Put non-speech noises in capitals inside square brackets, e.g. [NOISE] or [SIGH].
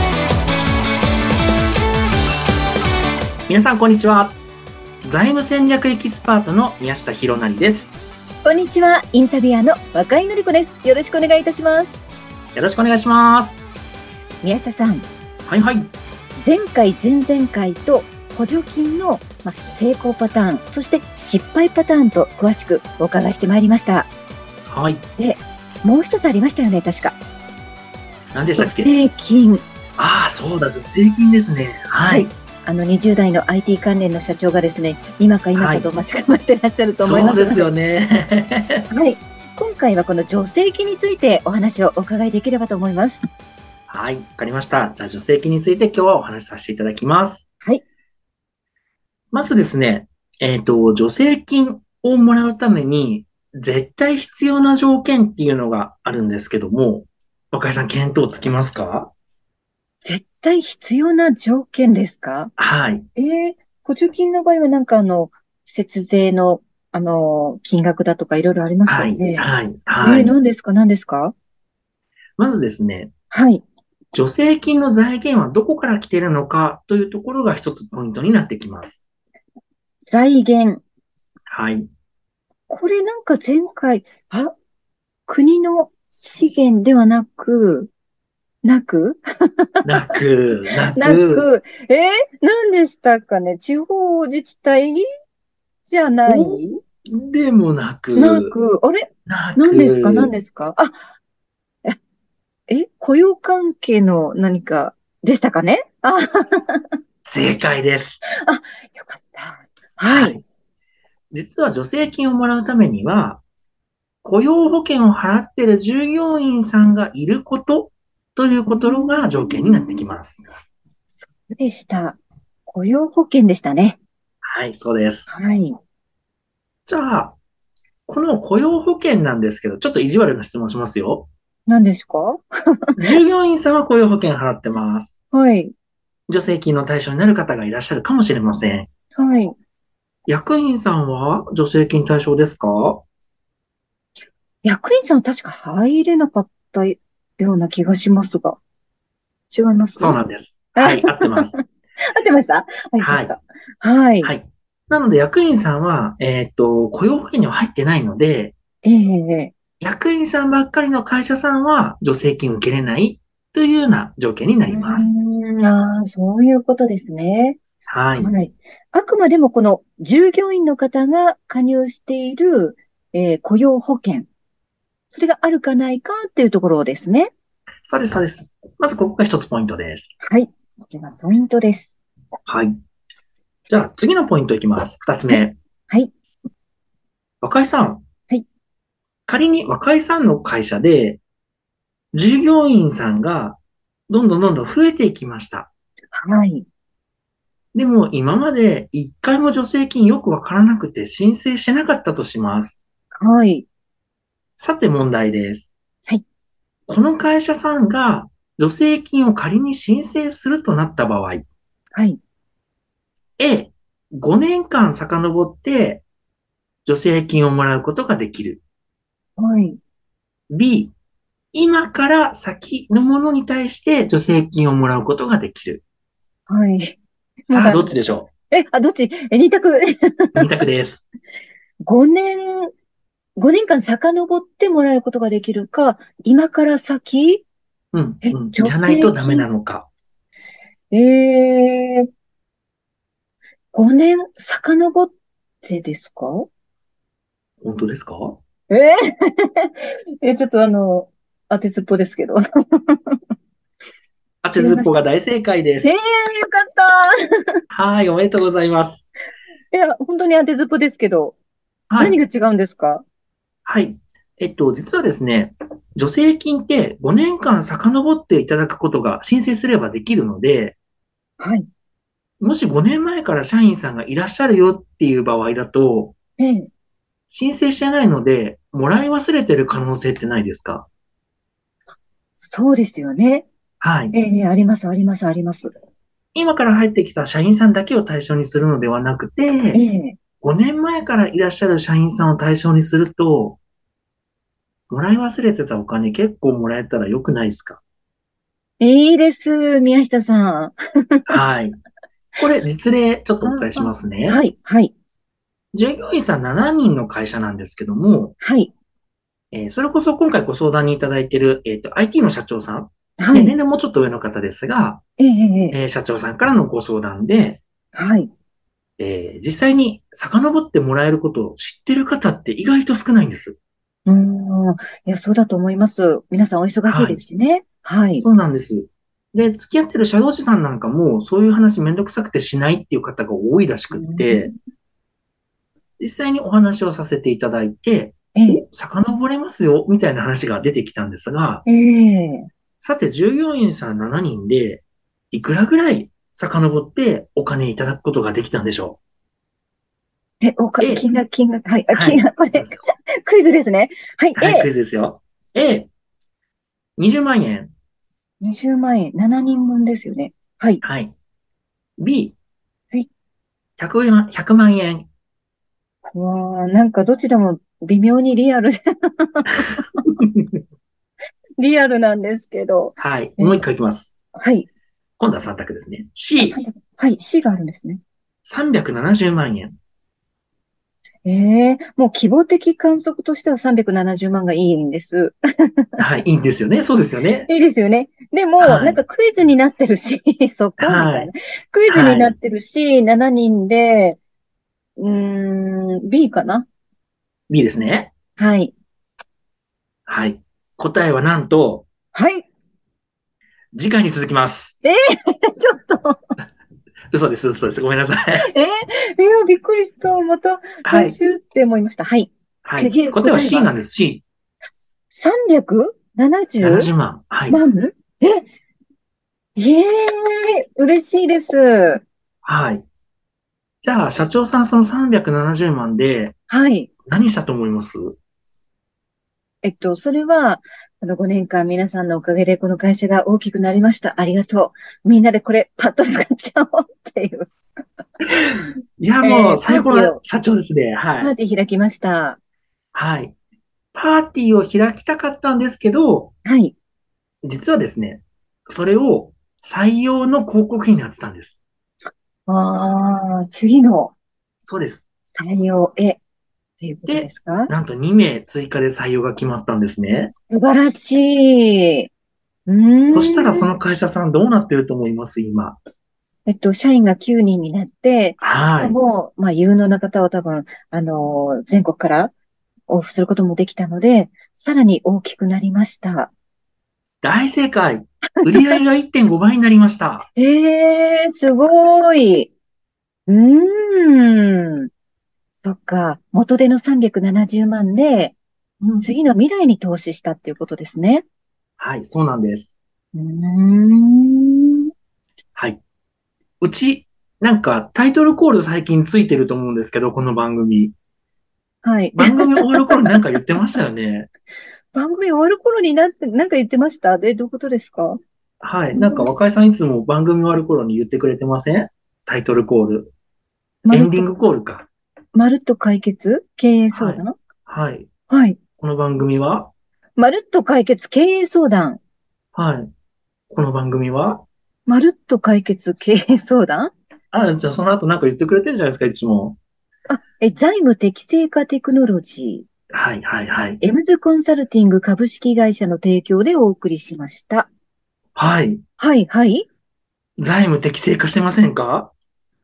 皆さんこんにちは財務戦略エキスパートの宮下博成ですこんにちは、インタビュアーの若井のり子です。よろしくお願いいたします。よろしくお願いします宮下さん、はいはい前回、前々回と補助金のまあ成功パターン、そして失敗パターンと詳しくお伺いしてまいりました。はいもう一つありましたよね、確か。何でした助っ [LAUGHS] け成金。ああそうだ助成金ですねはい、はあの、20代の IT 関連の社長がですね、今か今かと間違ってらっしゃると思いそまうす。ですよねはい。今回はこの助成金についてお話をお伺いできればと思います。はい、わかりました。じゃあ、助成金について今日はお話しさせていただきます。はい。まずですね、えっ、と、助成金をもらうために、絶対必要な条件っていうのがあるんですけども、若井さん、見当つきますか絶対必要な条件ですかはい。えー、補助金の場合はなんかあの、節税の、あの、金額だとかいろいろありますはよい。ね。はい。えはー、い。何ですか何ですかまずですね、はい。助成金の財源はどこから来てるのかというところが一つポイントになってきます。財源。はい。これなんか前回、あ、国の資源ではなく、なくなく、なく、 [LAUGHS] なく、えー、何でしたかね地方自治体じゃないでもなく、なく、あれなく、何ですか何ですかあ、え、え雇用関係の何かでしたかねあ、よ正解です。かった。はい。。実は助成金をもらうためには、雇用保険を払っている従業員さんがいることということが条件になってきます。でした。雇用保険でしたね。はい、そうです。はい。じゃあ、この雇用保険なんですけど、ちょっと意地悪な質問しますよ。何ですか従業員さんは雇用保険払ってます。はい。助成金の対象になる方がいらっしゃるかもしれません。はい。役員さんは助成金対象ですか役員さんは確か入れなかったような気がしますが。違いますそうなん [LAUGHS] です。はい、合ってます。合ってましたはい。はいよかったはい。はい。なので、役員さんは、えーっと、雇用保険には入ってないので、ええ役員さんばっかりの会社さんは助成金受けれないというような条件になります。うーんああ、そういうことですね。はい。はい。あくまでもこの従業員の方が加入している、えー雇用保険。それがあるかないかっていうところですね。そうです、そうです。まずここが一つポイントです。はい。これがポイントです。はい。じゃあ、次のポイントいきます。二つ目。はい。若井さん。はい。仮に若井さんの会社で、従業員さんがどんどんどんどん増えていきました。はい。でも今まで一回も助成金よくわからなくて申請してなかったとします。はい。さて問題です。はい。この会社さんが助成金を仮に申請するとなった場合、はい。 A、5年間遡って助成金をもらうことができる。はい。 B、今から先のものに対して助成金をもらうことができる。はい。 [LAUGHS] さあ、どっちでしょえ、あ、どっちえ、二択。う ?2 択です。 5年、5年間遡ってもらえることができるか、今から先うん。えうんじ助成金ゃないとダメなのか。ええ5年遡ってですか本当ですかえー [LAUGHS] え、ちょっとあの、当てずっぽですけど。えー、よ当てずっぽが大正解です。かった。はい、おめでとうございます。いや、本当に当てずっぽですけど、は何い。が違うんですかはい。えっと、実はですね、助成金って5年間遡っていただくことが申請すればできるので、はい。もし5年前から社員さんがいらっしゃるよっていう場合だと、ええ。申請してないので、もらい忘れてる可能性ってないですかそうですよね。はい。ええ、あります、あります、あります。今から入ってきた社員さんだけを対象にするのではなくえて、え。 5年前からいらっしゃる社員さんを対象にすると、もらい忘れてたお金結構もらえたら良くないですかいいです、宮下さはい。これ実例ちょっとお伝えしますん。ね。はい、はい、従業員さん7人の会社なんですけども、はい、えーそれこそ今回ご相談にいただいている、えっ、と、IT の社長さん、はえーい。年齢もうちょっと上の方ですが、ええ、ええ、えー社長さんからのご相談で、はい。えー実際に遡ってもらえることを知ってる方って意外と少ないんです。うーん。いや、そうだと思います。皆さんお忙しいですしね。はい。そうなんです。で、付き合ってる社労士さんなんかも、そういう話めんどくさくてしないっていう方が多いらしくって、実際にお話をさせていただいて、ええ、遡れますよ、みたいな話が出てきたんですが、ええ、さて、従業員さん7人で、いくらぐらい遡ってお金いただくことができたんでしょえ、おか、ええ金額、金額、はい、うあ、金額、こはいれ、クイズですね。はい、はい、クイ A、ズですよ。A、20万円。 20万円、7人分ですよね。はい、はい。B、はい100万、100万円。うわあ、なんかどちらも微妙にリ [LAUGHS] アルで、リアルなんですけど。はい。もう一回いきます。はい。今度は3択ですね。あ C、なんだはい、C があるんですね。 370万円。ええ、もう希望的観測としては370万がいいんです。はい、いいんですよね。そうですよね。いいですよね。でも、はいなんかクイズになってるし、 [LAUGHS] そっか、みたはいいな。クイズになってるし、7人で、うーん、B かな B ですね。はい。はい。答えはなんと、はい。次回に続きます。ちょっと、嘘です、嘘です。ごめんなさい。えー、いや、びっくりした。または来い。週って思いました。はい。はい。次答えは C 答えはなんです。C。 370 70万。はい。万えええ嬉しいです。はい。じゃあ、社長さんその370万ではい。何したと思いますえっと、それは、この5年間皆さんのおかげでこの会社が大きくなりました。ありがとう。みんなでこれパッと使っちゃおうっていういや、えーもう最高パーティーなを社長ですね。パはい。ーティー開きました。はい。パーティーを開きたかったんですけど、はい。実はですね、それを採用の広告費になってたんです。ああ、次のそうです。採用へっていうことですかなんと2名追加で採用が決まったんですね。素晴らしい。うーん。そしたらその会社さんどうなってると思います今。えっと、社員が9人になって、はい。もう、まあ、有能な方を多分、あのー全国から応募することもできたので、さらに大きくなりました。大正解。売り上げが1.5倍になりました。ええすごい。うーん。そっか。元手の370万で、次の未来に投資したっていうことですね。はい、そうなんです。うーん。はい。うち、なんかタイトルコール最近ついてると思うんですけど、この番組。はい。番組終わる頃になんか言ってましたよ [LAUGHS] ね。番組終わる頃になって、なんか言ってましたで、どういうことですかはい。なんか若井さんいつも番組終わる頃に言ってくれてませんタイトルコール。まエるンディンっと、グコールか。まるっと解決経営相談はい。はい。この番組はまるっと解決経営相談。はい。この番組はまるっと解決経営相談あ、じゃあその後なんか言ってくれてるじゃないですか、いつも。え、財務適正化テクノロジー。はい、はい、はい。エムズコンサルティング株式会社の提供でお送りしました。はい。はい、はい。財務適正化してませんか